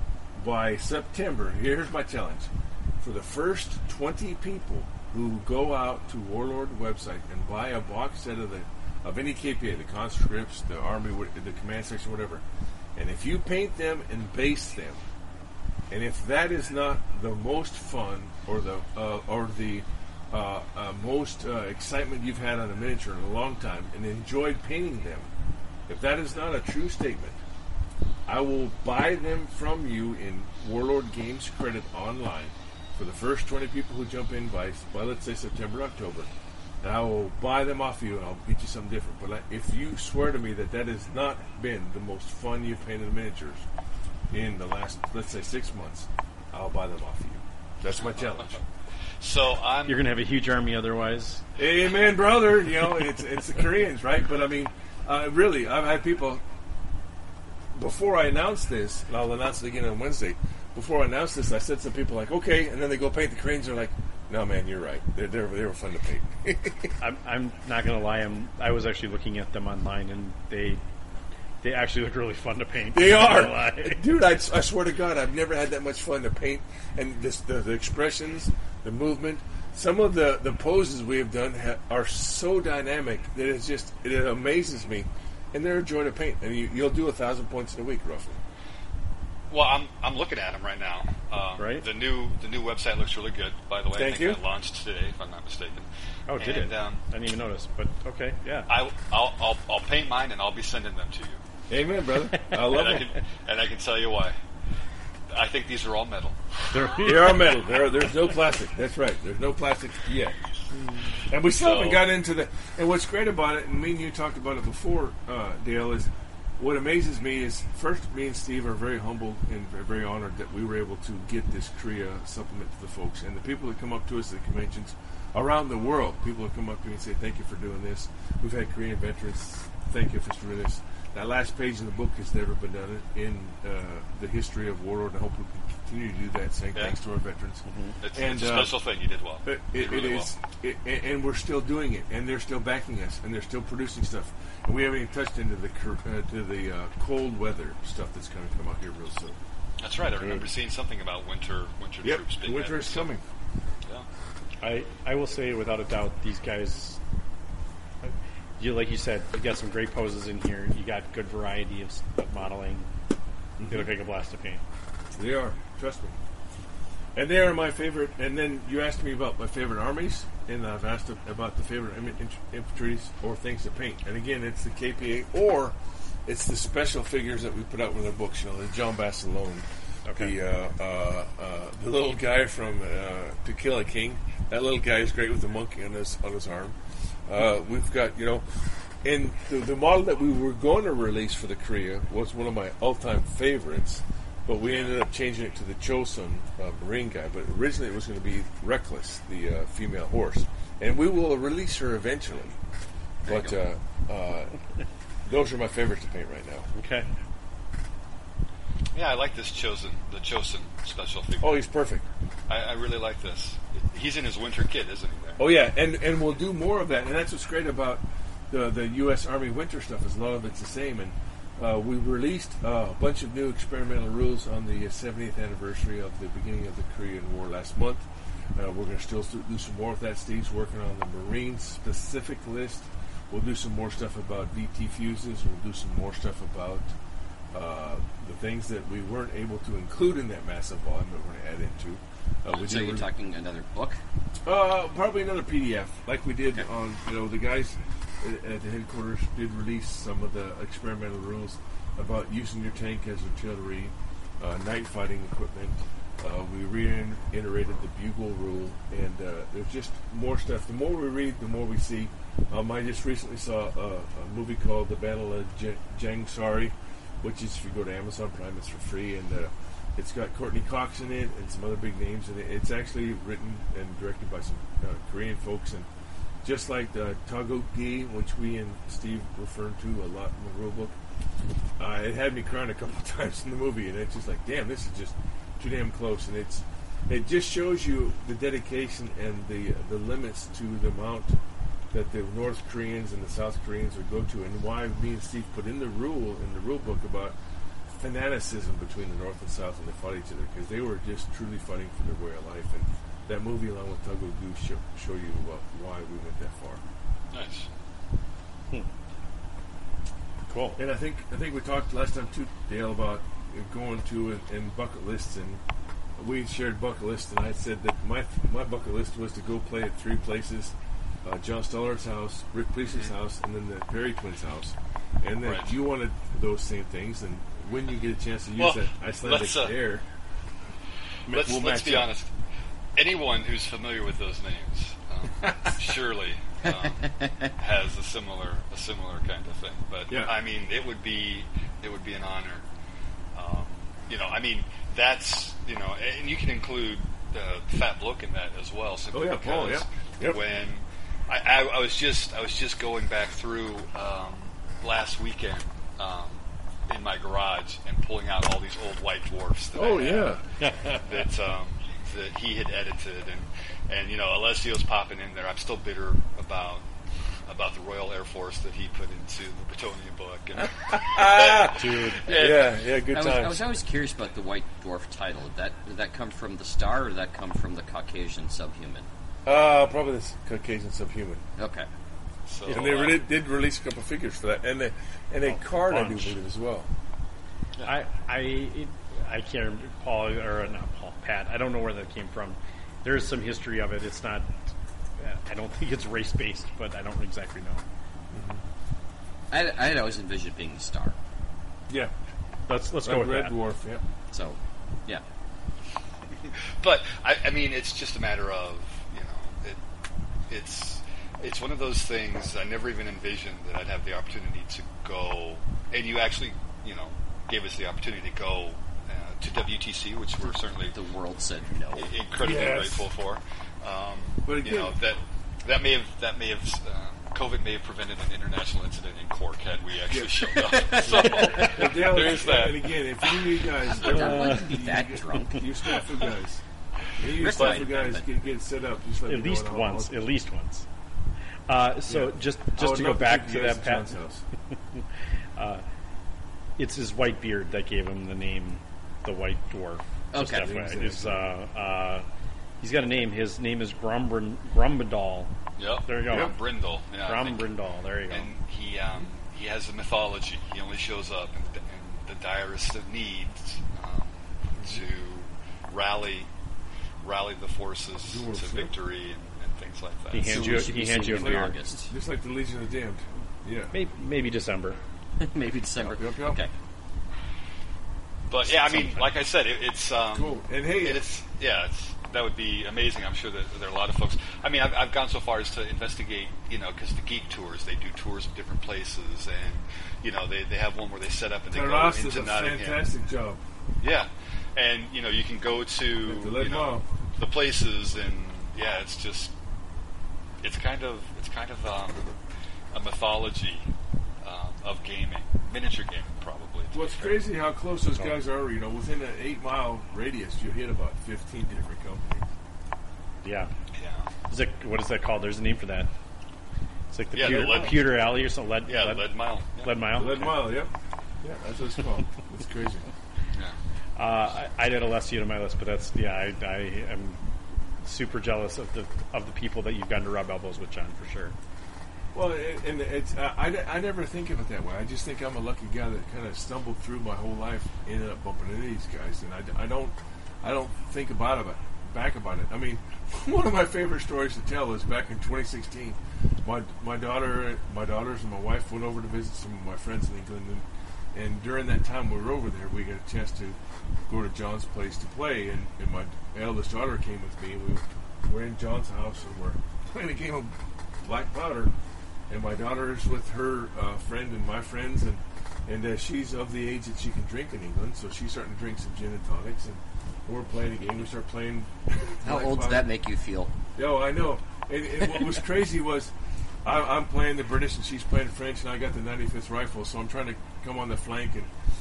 by September, here's my challenge. For the first 20 people who go out to Warlord website and buy a box set of the of any KPA, the conscripts, the army, wha- the command section, whatever, and if you paint them and base them, and if that is not the most fun or the uh, or the uh, uh, most uh, excitement you've had on a miniature in a long time, and enjoyed painting them, if that is not a true statement, I will buy them from you in Warlord Games credit online for the first 20 people who jump in by, by let's say September, October. And I will buy them off you and I'll get you something different. But like, if you swear to me that that has not been the most fun you've painted miniatures in the last, let's say, six months, I'll buy them off you. That's my challenge. So I'm You're going to have a huge army otherwise. Amen, brother. You know, it's it's the Koreans, right? But I mean, uh, really, I've had people before I announced this, and I'll announce it again on Wednesday. Before I announced this, I said some people like, okay, and then they go paint the Koreans. They're like, no, man, you're right. They're, they're they were fun to paint. I'm, I'm not going to lie. I'm, I was actually looking at them online, and they they actually look really fun to paint. They I'm not are, gonna lie. dude. I, I swear to God, I've never had that much fun to paint and this, the, the expressions, the movement. Some of the, the poses we have done ha- are so dynamic that it's just it, amazes me, and they're a joy to paint. And you, you'll do a thousand points in a week, roughly. well. I'm I'm looking at them right now. Um, Right. The new the new website looks really good. By the way, Thank I think you. that launched today, if I'm not mistaken. Oh, did and, it? Um, I didn't even notice. But okay, yeah. I I'll, I'll I'll paint mine and I'll be sending them to you. Amen, brother. I love and I it. can and I can tell you why. I think these are all metal. They're- They are metal. There, there's no plastic. That's right. There's no plastic yet. And we still So- haven't got into the. And what's great about it, and me and you talked about it before, uh, Dale, is what amazes me is first, me and Steve are very humbled and ve- very honored that we were able to get this Korea supplement to the folks. And the people that come up to us at the conventions around the world, people have come up to me and say, "Thank you for doing this." We've had Korean veterans. Thank you for doing this. That last page in the book has never been done in uh, the history of Warlord, and I hope we can continue to do that. Saying Yeah. thanks to our veterans. It's, And, it's a uh, special thing. You did well. It, it, You did really it well. is, it- and- and we're still doing it, and they're still backing us, and they're still producing stuff. And we haven't even touched into the cur- uh, to the uh, cold weather stuff that's going to come out here real soon. That's right. I remember seeing something about winter winter Yep, troops being winter there. is coming. Yeah. I, I will say without a doubt these guys you like you said you got some great poses in here you got good variety of, s- of modeling Mm-hmm. they look like a blast of paint They are. Trust me. And they are my favorite. And then you asked me about my favorite armies, and I've asked about the favorite im- int- infantries or things to paint. And again, it's the KPA or it's the special figures that we put out with our books. You know, the John Bassalone, Okay. the uh, uh, uh, the little guy from uh, To Kill a King. That little guy is great with the monkey on his on his arm. Uh, we've got you know. And the, the model that we were going to release for the Korea was one of my all-time favorites, but we ended up changing it to the Chosun uh, Marine guy. But originally it was going to be Reckless, the uh, female horse, and we will release her eventually. But uh, uh, those are my favorites to paint right now. okay Yeah, I like this chosen the chosen special figure. Oh, he's perfect. I, I really like this. He's in his winter kit, isn't he? There. Oh yeah, and and we'll do more of that. And that's what's great about the the U.S. Army winter stuff is a lot of it's the same. And uh, we released uh, a bunch of new experimental rules on the 70th anniversary of the beginning of the Korean War last month. Uh, we're going to still do do some more of that. Steve's working on the Marine specific list. We'll do some more stuff about VT fuses. We'll do some more stuff about uh, the things that we weren't able to include in that massive volume that we're going to add into. Uh, we so did you're re- talking another book? uh, probably another PDF, like we did on. You know, the guys at- at the headquarters did release some of the experimental rules about using your tank as artillery, uh, night fighting equipment. Uh, we reiterated the bugle rule, and uh, there's just more stuff. The more we read, the more we see. Um, I just recently saw a, a movie called The Battle of J- Jangsari, which is if you go to Amazon Prime, it's for free, and uh, it's got Courtney Cox in it and some other big names in it. It's actually written and directed by some uh, Korean folks, and just like the Tagokgi, which we and Steve referred to a lot in the rule book, uh, it had me crying a couple times in the movie, and it's just like, damn, this is just too damn close, and it's it just shows you the dedication and the the limits to the amount that the North Koreans and the South Koreans would go to, and why me and Steve put in the rule in the rule book about fanaticism between the North and South when they fought each other because they were just truly fighting for their way of life. And that movie, along with Tuggle Goose, show, show you what, why we went that far. Nice. cool And I think I think we talked last time too, Dale, about going to and, and bucket lists, and we shared bucket lists, and I said that my my bucket list was to go play at three places: uh, John Stoller's house, Rick Police's house, and then the Perry Twins' house. And that Mm-hmm. Right. you wanted those same things, and when you get a chance to use Well, that Icelandic let's, uh, air, ma- Let's, we'll let's match be up. honest. Anyone who's familiar with those names um, surely um, has a similar a similar kind of thing. But Yeah. I mean, it would be it would be an honor. Um, you know, I mean, that's you know, a- and you can include uh, Fat Bloke in that as well. Simply Oh, yeah, because Paul, yeah. Yep. when I, I, I was just I was just going back through um, last weekend. Um, in my garage and pulling out all these old white dwarfs. That I Oh had yeah. that um, that he had edited, and and you know Alessio's popping in there. I'm still bitter about about the Royal Air Force that he put into the Bretonnia book. And, Uh, Dude. Yeah. Yeah, yeah, good I was, times. I was always curious about the White Dwarf title. Did that did that come from the star, or did that come from the Caucasian subhuman? uh, probably this Caucasian subhuman. Okay, so, And they uh, re- did release a couple figures for that, and they, and a card I do bunch. believe as well. I I it, I can't remember Paul or uh, not Paul Pat. I don't know where that came from. There is some history of it. It's not. I don't think it's race based, but I don't exactly know. I, I had always envisioned it being the star. Yeah, Let's let's go Red, with Red that. Dwarf. Yeah, So, yeah, but I, I mean, it's just a matter of you know, it, it's it's one of those things I never even envisioned that I'd have the opportunity to go, and you actually you know gave us the opportunity to go uh, to WTC, which we're certainly the world said no. incredibly Yes. grateful for. Um, But you know again- that that may have that may have uh, COVID may have prevented an international incident in Cork had we actually showed up. So But they always- there's that. And again, if any of you guys, everyone can be that drunk. you staff of guys, any of you Rick staff might of have guys been, get, get set up. Just let me At know least and I'll- once. I'll- At least once. Uh, so Yeah. just I just would to go love back get to Oh, guys that John's Pat, house. it's his white beard that gave him the name, the White Dwarf. Just Okay. FYI. It's, uh, uh, he's got a name. His name is Grumbrin, Grumbadal. Yep. There you go. From Brindle. Yeah, Ah, I think. Grumbrindal. There you go. And he um, he has a mythology. He only shows up in, in the direst of needs um, to rally rally the forces to victory and, and things like that. He So- hands So you. we should He be hands seeing you a him in beer. August, Just like the Legion of the Damned. Yeah. Maybe, maybe December. maybe December. Yup, yup, yup. Okay. But yeah, I mean, like I said, it, it's um, Cool. And hey, it- it's yeah, it's that would be amazing. I'm sure that there are a lot of folks. I mean, I've, I've gone so far as to investigate, you know, because the geek tours they do tours of different places, and you know, they, they have one where they set up and they Ted go Ross does into a Nottingham. fantastic job. Yeah, and you know, you can go to to let you know, go. the places, and yeah, it's just it's kind of it's kind of um, a mythology um, of gaming, miniature gaming, probably. to be What's fair. crazy how close those guys are. You know, within an eight mile radius, you hit about fifteen different companies. Yeah. Yeah. Is it, what is that called? There's a name for that. It's like the Yeah, the pewter, lead- pewter alley or something. Lead, Yeah, lead, lead mile. Yeah. lead mile. Lead mile, yep. Yeah, that's what it's called. it's crazy. Uh, Yeah. I, I did a less you to my list, but that's yeah. I, I am super jealous of the of the people that you've gotten to rub elbows with, John, for sure. Well, it, and it's uh, I, ne- I never think of it that way. I just think I'm a lucky guy that kind of stumbled through my whole life, ended up bumping into these guys, and I, d- I don't I don't think about it back about it. I mean, one of my favorite stories to tell is back in 2016, my my daughter my daughters and my wife went over to visit some of my friends in England, and, and during that time we were over there, we got a chance to go to John's place to play, and, and my eldest daughter came with me. and We were in John's house and we're playing a game of black powder, and my daughter is with her uh, friend and my friends, and and uh, she's of the age that she can drink in England, so she's starting to drink some gin and tonics, and we're playing a game. We start playing. How black old does powder. that make you feel? Yo, I know. And, and what was crazy was I, I'm playing the British and she's playing French, and I got the 95th rifle, so I'm trying to come on the flank, and